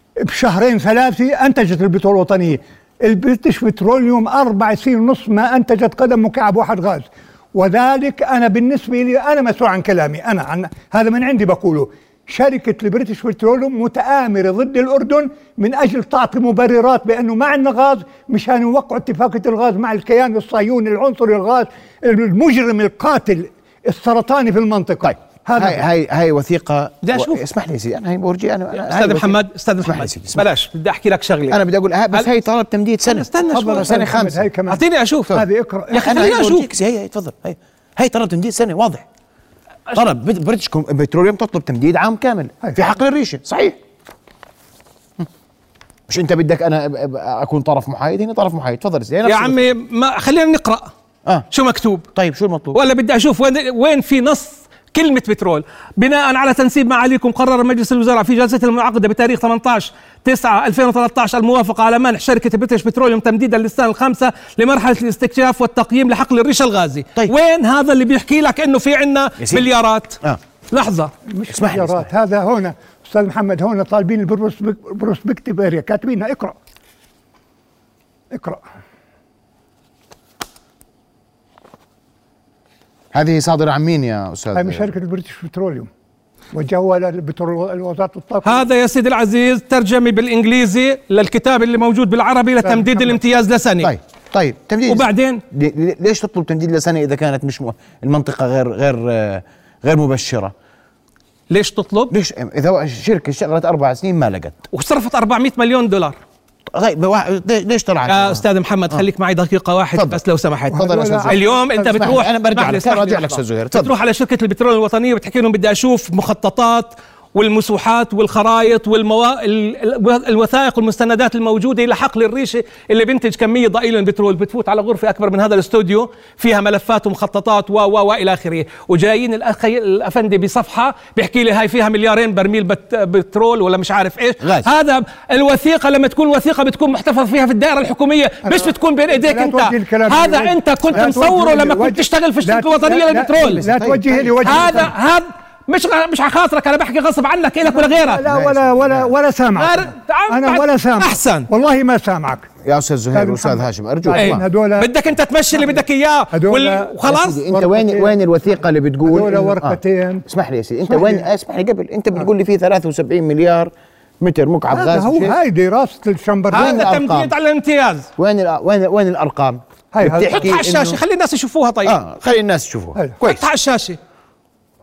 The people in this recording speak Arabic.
بشهرين ثلاثه انتجت البترول الوطنيه البريتش بتروليوم اربع سنين ونص ما انتجت قدم مكعب واحد غاز وذلك انا بالنسبه لي انا مسؤول عن كلامي انا عن هذا من عندي بقوله شركه البريتش بتروليوم متآمره ضد الاردن من اجل تعطي مبررات بانه ما عندنا غاز مشان يوقعوا اتفاقيه الغاز مع الكيان الصهيوني العنصري الغاز المجرم القاتل السرطاني في المنطقه طيب. هذا هاي هاي هاي وثيقه بدي أشوف. اسمح لي يا سيدي انا هي بورجي انا أنا- هاي استاذ وثيقة. محمد استاذ اسمح لي محمد سيدي، اسمح لي. بلاش بدي آه، احكي لك شغله انا بدي اقول ها- بس هل- هي طلب تمديد سنه استنى شوي. تفضل سنه خامسه هاي كمان اعطيني اشوف هذه اقرا طيب. يا اخي أنا خليني بدي اشوف أشوف. هي هي تفضل هي هي ترى تمديد سنه واضح طلب بت- بريتش كوم- بتروليوم تطلب تمديد عام كامل في حقل الريشه صحيح م. مش انت بدك انا أب- أب- اكون طرف محايد هنا طرف محايد تفضل يا سيدي. هي يا نفس عمي ما خلينا نقرا آه. شو مكتوب طيب شو المطلوب ولا بدي اشوف وين وين في نص كلمة بترول بناء على تنسيب معاليكم قرر مجلس الوزراء في جلسته المعقدة بتاريخ 18 9 2013 الموافقة على منح شركة بريتش بتروليوم تمديدا للسنة الخامسة لمرحلة الاستكشاف والتقييم لحقل الريشة الغازي طيب. وين هذا اللي بيحكي لك انه في عندنا سيدي. مليارات آه. لحظة مش اسمح مليارات هذا هون استاذ محمد هون طالبين البروسبك- البروسبكتيف اريا كاتبينها اقرا اقرا هذه صادره عن مين يا استاذ هاي من شركه البريتش بتروليوم وجهوها للبترول وزاره الطاقه هذا يا سيدي العزيز ترجمة بالإنجليزي للكتاب اللي موجود بالعربي لتمديد الامتياز لسنة طيب طيب تمديد وبعدين لي- لي- ليش تطلب تمديد لسنه اذا كانت مش م... المنطقه غير غير آه، غير مبشره ليش تطلب ليش اذا هو شركه اشتغلت اربع سنين ما لقت وصرفت 400 مليون دولار طيب واحد- ليش- ليش طلعت آه استاذ محمد خليك معي دقيقه واحد تفضل. بس لو سمحت تفضل يا أستاذ زهير. اليوم طب انت اسمح لي، بتروح أنا برجع اسمح لي، لك، اسمح لي أرجع لك لحظة. أستاذ زهير، تفضل. بتروح على شركه البترول الوطنيه بتحكي لهم بدي اشوف مخططات والمسوحات والخرائط والموا... ال- ال- الوثائق والمستندات الموجوده لحقل الريشه اللي بينتج كميه ضئيله من البترول بتفوت على غرفه اكبر من هذا الاستوديو فيها ملفات ومخططات و و والى اخره وجايين الأخي... الافندي بصفحه بيحكي لي هاي فيها مليارين برميل بت... بترول ولا مش عارف ايش غاز. هذا الوثيقه لما تكون وثيقه بتكون محتفظ فيها في الدائره الحكوميه مش بتكون بين ايديك لا انت توجه الكلام هذا للوجه. انت كنت لا مصوره توجه لما للوجه. كنت تشتغل في الشركه لا- الوطنيه لا- لا- للبترول لا توجه لي وجه هذا الكلام. هذا مش مش على خاطرك انا بحكي غصب عنك الك ولا غيرك لا ولا ولا ولا سامعك غير- تعال انا بعد- ولا سامعك أحسن. والله ما سامعك يا استاذ زهير أستاذ واستاذ محمد. هاشم ارجوك بعدين ما. هدول إيه. بدك انت تمشي اللي بدك اياه هدول- وال- يا وخلاص سيدي، انت وين وين الوثيقه اللي بتقول هذول إنه- ورقتين. اسمح لي يا سيدي انت اسمح وين لي. آه، اسمح لي قبل انت بتقول لي في 73 مليار متر مكعب هذا غاز هو وشيء. هاي دراسه الشمبرلين هذا الأرقام؟ تمديد على الامتياز وين الأ- وين وين الارقام هاي هذا. حطها على الشاشه خلي الناس يشوفوها طيب آه، اه خلي الناس يشوفوها هاي. كويس حطها على الشاشه